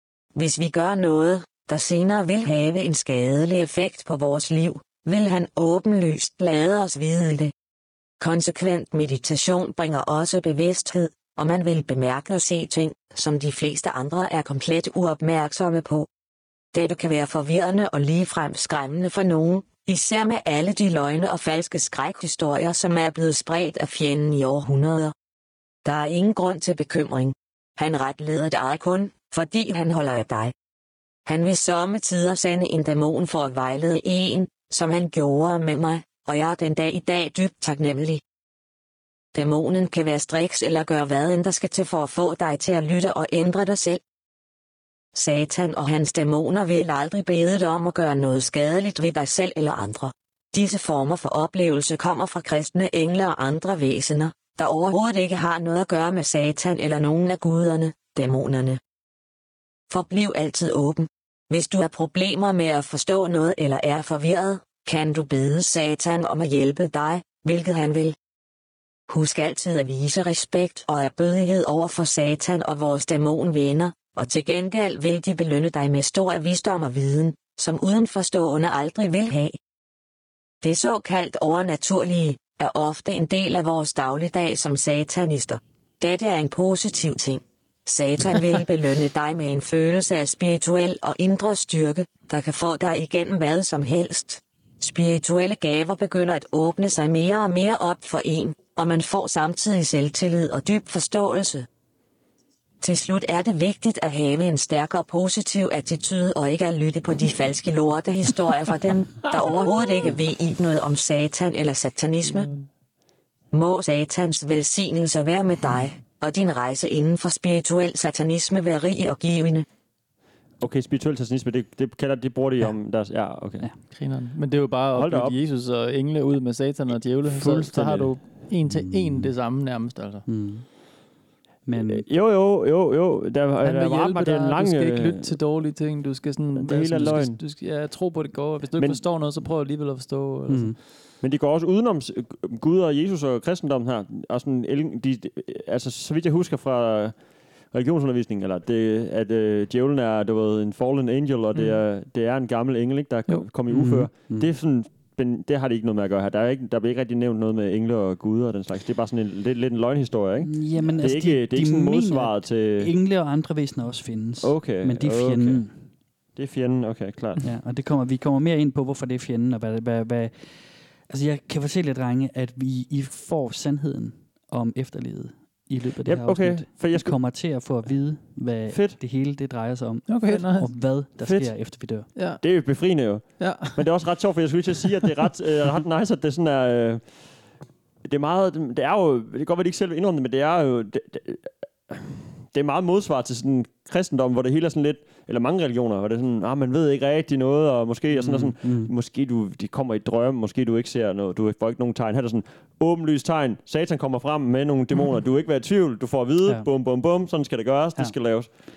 Hvis vi gør noget, der senere vil have en skadelig effekt på vores liv, vil han åbenlyst lade os vide det. Konsekvent meditation bringer også bevidsthed, og man vil bemærke og se ting, som de fleste andre er komplet uopmærksomme på. Dette kan være forvirrende og ligefrem skræmmende for nogen, især med alle de løgne og falske skrækhistorier, som er blevet spredt af fjenden i århundreder. Der er ingen grund til bekymring. Han retleder dig kun, fordi han holder af dig. Han vil sommetider sende en dæmon for at vejlede en, som han gjorde med mig, og jeg er den dag i dag dybt taknemmelig. Dæmonen kan være striks eller gøre hvad end der skal til for at få dig til at lytte og ændre dig selv. Satan og hans dæmoner vil aldrig bede dig om at gøre noget skadeligt ved dig selv eller andre. Disse former for oplevelse kommer fra kristne engle og andre væsener, der overhovedet ikke har noget at gøre med Satan eller nogen af guderne, dæmonerne. Forbliv altid åben. Hvis du har problemer med at forstå noget eller er forvirret, kan du bede Satan om at hjælpe dig, hvilket han vil. Husk altid at vise respekt og erbødighed over for Satan og vores dæmonvenner, og til gengæld vil de belønne dig med stor visdom og viden, som udenforstående aldrig vil have. Det såkaldt overnaturlige er ofte en del af vores dagligdag som satanister. Dette er en positiv ting. Satan vil belønne dig med en følelse af spirituel og indre styrke, der kan få dig igennem hvad som helst. Spirituelle gaver begynder at åbne sig mere og mere op for en, og man får samtidig selvtillid og dyb forståelse. Til slut er det vigtigt at have en stærk og positiv attitude og ikke at lytte på de falske lortehistorier fra dem, der overhovedet ikke ved i noget om satan eller satanisme. Må satans velsignelse være med dig, og din rejse inden for spirituel satanisme være rig og givende. Okay, spirituel satanisme, det, det, kalder, det bruger de ja. om deres... Ja, okay. Ja. Grineren. Men det er jo bare Hold at da bytte Jesus og engle ud med satan og djævle. Så, så har Fuldstændig. du en til en det samme nærmest. Altså. Mm. Men Jo, jo, jo, jo. Der, Han der vil var hjælpe det er en dig, lang... du skal ikke øh, lytte til dårlige ting. Du skal sådan... Det hele er du skal, løgn. du skal, ja, tro på, at det går. Hvis du ikke Men- forstår noget, så prøv alligevel at forstå. Eller mm, sådan. Men de går også udenom s- Gud og Jesus og kristendommen her. Og sådan, el- de, de- altså, så vidt jeg husker fra øh, religionsundervisningen, eller det, at øh, djævlen er du ved, en fallen angel, og det, Mm. er, det er en gammel engel, ikke, der Jo. kom, kom i Mhm. uføre. Mhm. Det, er sådan, den, det har de ikke noget med at gøre her. Der, er ikke, der bliver ikke rigtig nævnt noget med engle og guder og den slags. Det er bare sådan en, lidt, lidt en løgnhistorie, ikke? jamen, Det er altså, ikke, de, det er de ikke sådan mener, modsvaret at til... engle og andre væsener også findes. Okay, men de er okay. fjenden. Mm-hmm. Det er fjenden, okay, klart. Ja, og det kommer, vi kommer mere ind på, hvorfor det er fjenden, og hvad, hvad, hvad... Altså, jeg kan fortælle jer, drenge, at vi, I får sandheden om efterlivet i løbet af det Yep, her okay, afsnit. for jeg Jeg skal... kommer til at få at vide, hvad Fedt. Fedt. det hele det drejer sig om, Okay, og nice. hvad der Fedt. Fedt. sker, efter vi dør. Ja, Det er jo befriende jo. ja. Men det er også ret sjovt, for jeg skulle lige til at sige, at det er ret, øh, ret nice, at det sådan er... Øh, det er meget... Det er jo... Det kan godt være, de ikke selv vil indrømme det, men det er jo... Det, det, det er meget modsvar til sådan kristendom, hvor det hele er sådan lidt... Eller mange religioner, hvor det er sådan, ah, man ved ikke rigtig noget, og måske... Og sådan, og sådan, Mm. Måske du, de kommer i drøm, måske du ikke ser noget, du får ikke nogen tegn. Her er der sådan åbenlyst tegn. Satan kommer frem med nogle dæmoner. Du vil ikke være i tvivl. Du får at vide, Ja. bum, bum, bum, sådan skal det gøres, Ja. det skal laves.